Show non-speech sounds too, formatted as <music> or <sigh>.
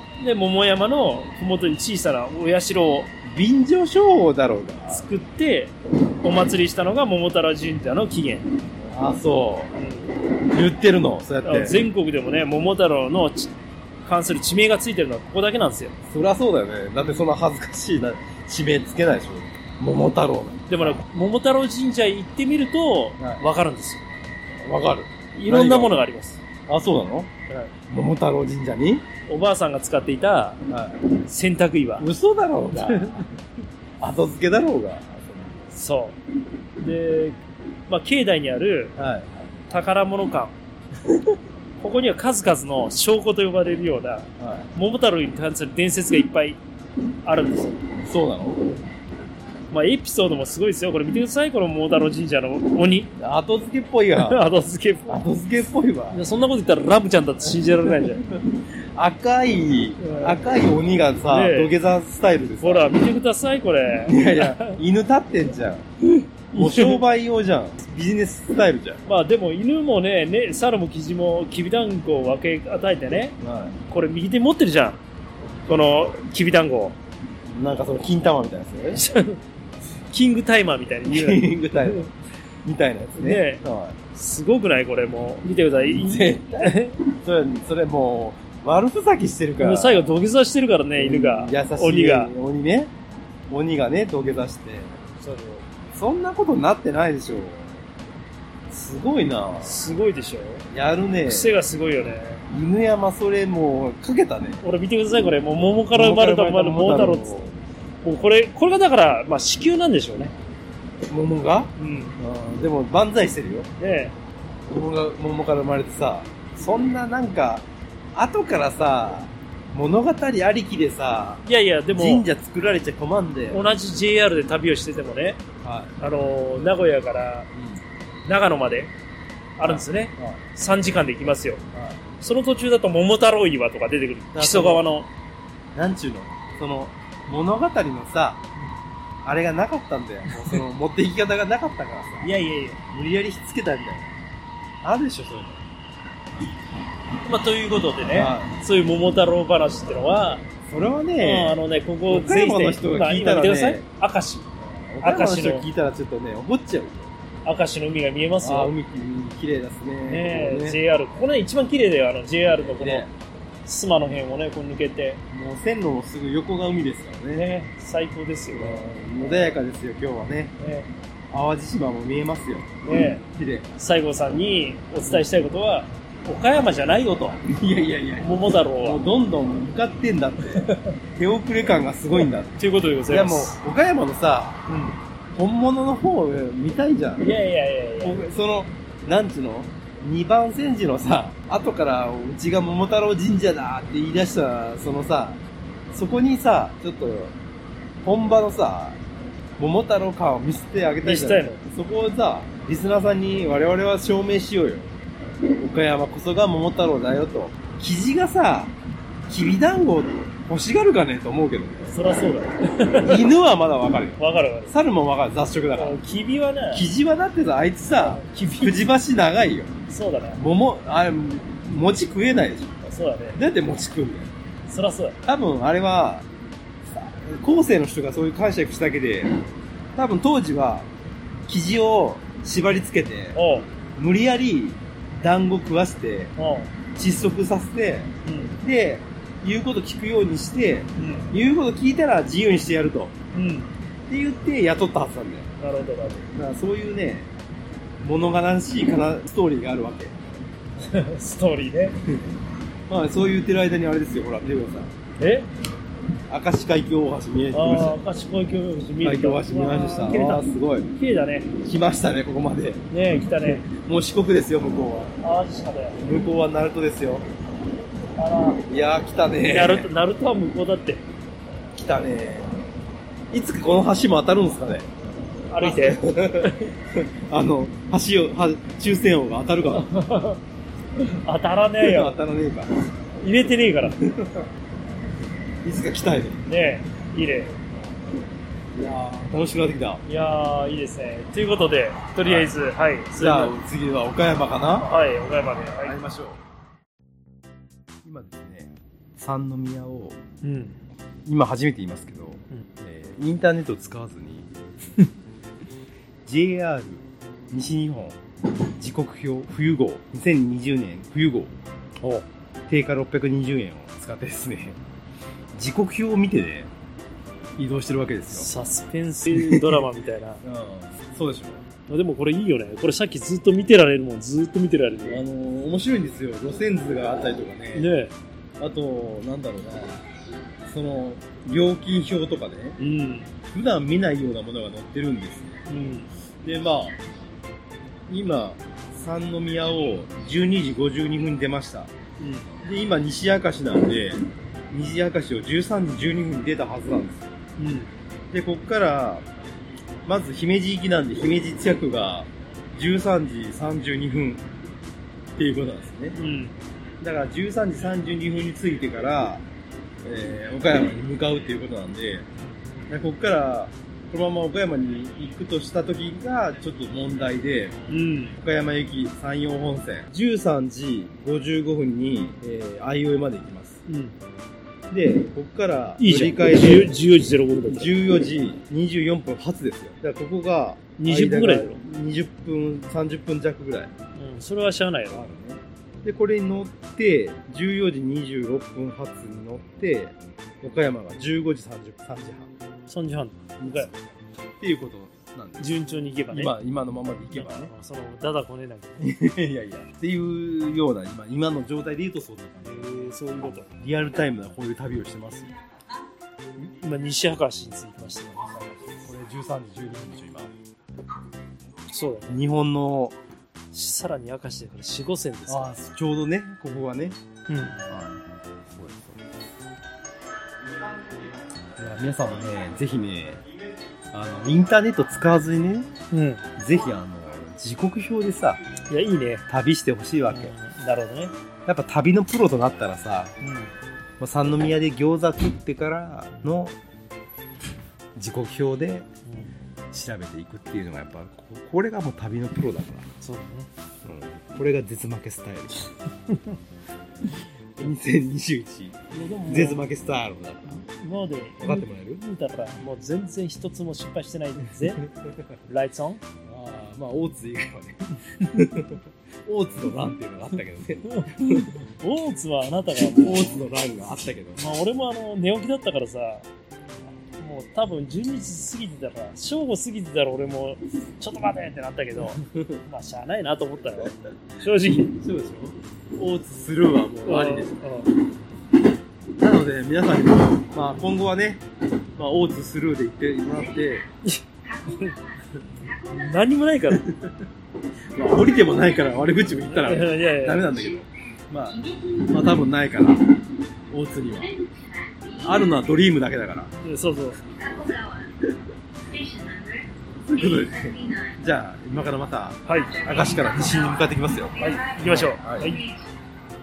い。で桃山の麓に小さなお社を便乗商法だろうが。作ってお祭りしたのが桃太郎神社の起源、あ、そう。言ってるの、そうやって。全国でもね桃太郎のち関する地名がついてるのはここだけなんですよそりゃそうだよね。だってそんな恥ずかしいな、地名つけないでしょ。桃太郎でもね桃太郎神社へ行ってみるとはい分かるんですよなわかる。いろんなものがありますあ、そうなの桃太郎神社におばあさんが使っていたはい。洗濯岩嘘だろ <laughs> うが。後付けだろうが。そう。で、まあ、境内にあるはい。宝物館。 <laughs> ここには数々の証拠と呼ばれるような、は桃太郎に関する伝説がいっぱいあるんですよ。い。そうなのまあ、エピソードもすごいですよ。これ見てください、この桃太郎神社の鬼。後付けっぽい <laughs> わ。後付け。後付けっぽいわい。やそんなこと言ったらラムちゃんだって信じられないじゃん。赤い、赤い鬼がさ、ねえ土下座スタイルでさ。ほら、見てください、これ。いやいや、犬立ってん <laughs> じゃん。もう商売用じゃん。ビジネススタイ <laughs> ルじゃん。まあでも犬もね、ね、猿もキジもきびだんごを分け与えてね、はこれ右手に持ってるじゃん。このきびだんごを。い。なんかその金玉みたいなやつキングタイマーみたいに <laughs> 言うね。キングタイルみたいなやつね。ねはすごくないこれもう。見てください。い。絶対。それ、それもう、悪ふざけしてるから。最後土下座してるからね、犬が。優しい。鬼が。。鬼ね。鬼がね、土下座して。そうそうそんなことになってないでしょ。すごいなすごいでしょやるね。癖がすごいよね。犬山、それもう、かけたね。俺見てください、これ。もう桃から生まれた生まれた桃太郎っつって。もうこれ、これがだから、まあ子宮なんでしょうね。桃がうん。ねうんでも万歳してるよえ桃が桃から生まれてさそんななんか後からさ物語ありきでさいやいや、でも、神社作られちゃ困んで、同じ JR で旅をしててもね、はあのー名古屋から長野まであるんですよね。いはい3時間で行きますよ。はその途中だと桃太郎岩とか出てくる。あ木曽川の。なんちゅうのその物語のさあれがなかったんだよもうその持っていき方がなかったから <laughs> さいやいやいや。無理やりひっつけたみたいなあるでしょそういうのまあ、ということでね、はそういう桃太郎話ってのは、それはまああねのね、ここ岡山の人が聞いたら今今見てくねださい。明石。岡山の明人石の聞いたらちょっとね怒っちゃうよ明石の海が見えますあよ。海綺麗ですね。ねここえ、ね JR。ここね、一番綺麗だよ、あの JR のこのね、須磨の辺をね、こう抜けて。もう線路のすぐ横が海ですからね。ね最高ですよね。穏やかですよ、今日はね。ね淡路島も見えますよ。ね綺麗。西郷さんにお伝えしたいことは、岡山じゃないよと、いやいやいや。桃太郎もうは。どんどん向かってん <laughs> だって。手遅れ感がすごいんだって。ということでごいざいやまもす。う、岡山のさ、本物の方を見たいじゃん。いやいやいやいや。僕その、なんちゅうの二番煎じのさ、後からうちが桃太郎神社だって言い出した、そのさ、そこにさ、ちょっと、本場のさ、桃太郎感を見せてあげたいじゃん見せたいそこをさ、リスナーさんに我々は証明しようよ。岡山こそが桃太郎だよと。生地がさ、きび団子を欲しがるかねと思うけど、そりゃそうだ。 <laughs> 犬はまだわかるよ。わかるわ猿もわかる、雑食だかからる。。きびはね、生地はだってさ、あいつさ、くじばし長いよ。そうだね。桃、あれ、餅食えないでしょ。そうだね。どうやって餅食うんだよ。そりゃそうだ。多分あれは、さ後世の人がそういう解釈しただけで、多分当時は、生地を縛り付けて、おう、無理やり団子食わせて、おう、窒息させて、うん、で、言うこと聞くようにして、うん、言うこと聞いたら自由にしてやると。うん。って言って雇ったはずなんだよ。なるほど、なるだからそういうね、物悲しいかなストーリーがあるわけ。ほど。ストーリーね。まあそう言ってる間にあれですよ、ほら、見てください。え明石海峡大橋見えてきましたあ。あ、貸し公共富士見海る峡大橋見えました。切れあたー。すごい。綺麗だね。来ましたね、ここまで。ねえ、来たね。もう四国ですよ、向こうああ、しかだよ。は。向こうは鳴門ですよ。あいやー、来たねら、ナルト、ナルトは向こうだって。来たねいつかこの橋も当たるんですかね歩いて。 <laughs> あの、橋を、は抽選王が当たるかな当たらねえ <laughs> 当よ。たらねえか。入れてねえから。ねいつか来たいね。え、いいね。いやー、楽しくなってきた。いやー、いいですね。ということで、とりあえず、はい。それじでゃはあ、次は岡山かなはい、岡山で。は会い。いましょう。今ですね、三宮を、うん。今初めて言いますけど、えーインターネットを使わずに <laughs> JR 西日本時刻表冬号2020年冬号定価620円を使ってですね時刻表を見てね移動してるわけですよ、サスペンスドラマみたいな。うん、そうでしょあ <laughs> でもこれいいよね。これさっきずっと見てられるもん。ずっと見てられるあね。のー面白いんですよ路線図があったりとかねねあとなんだろうなその料金表とかねうん。普段見ないようなものが載ってるんですねうん。で、まあ、今、三宮を12時52分に出ました。で、今、西明石なんで、西明石を13時12分に出たはずなんですよ。うん。で、こっから、まず姫路行きなんで、姫路着が13時32分っていうことなんですね。うん。だから13時32分に着いてから、えー岡山に向かうっていうことなんで、でこっから、このまま岡山に行くとした時がちょっと問題で、うん。岡山行き山陽本線13時55分に、えー、相生まで行きますうん。でここからいいじゃん。乗り換14えで時05分だったら。 14時24分発ですよだからここが20分ぐらいだろ間が20分30分弱ぐらいうん。それはしゃあないよあな。るねでこれに乗って14時26分発に乗って岡山が15時30分3時3時半。半岡山っていうことなんです順調に行けばね。今今のままでいけばねその、だだこねない。 <laughs> いやいやっていうような今今の状態で言うとそんな感じえー、そういうこと。リアルタイムなこういう旅をしてますよ。今、西明石に着きましたね。これ13時12分でしょ、そうだね。今。日本の、さらに明石だから4、5線ですかちょうどね、ここがね。ら。うん。いや、皆さんもね、ぜひね、あの、インターネット使わずにね、うん。ぜひあの、時刻表でさ、いや、いいね。旅してほしいわけ。うんなるほどね。やっぱ旅のプロとなったらさ、うん。まあ三宮で餃子食ってからの時刻表で調べていくっていうのがやっぱ、ここれがもう旅のプロだから。そうだね。これが絶負けス <laughs> タイル2021いやでももう絶負けスタイルだ今まで分かってもらえる <laughs> 見たからもう全然一つも失敗してないぜライツオン <laughs> ああまあ大津以外は <laughs> ね大津の乱っていうのがあったけどね大津はあなたがもう、大津の乱があったけどまあ、俺もあの寝起きだったからさもう多分12時過ぎてたから正午過ぎてたら俺もちょっと待てってなったけ <laughs> どまあしゃあないなと思ったよ正直そうでしょ大津スルーはもうありですうんなので皆さんにも、まあ、今後はね、まあ、大津スルーで行ってもらって、何もないからいまあ、降りても <laughs> ないから悪口も言った <laughs> らやいやいやダメなんだけど、まあ、まあ多分ないから、大津には。あるのはドリームだけだから。そうそうということでね、じゃあ今からまたはい明石から西に向かってきますよ。はい行きましょうはいはい、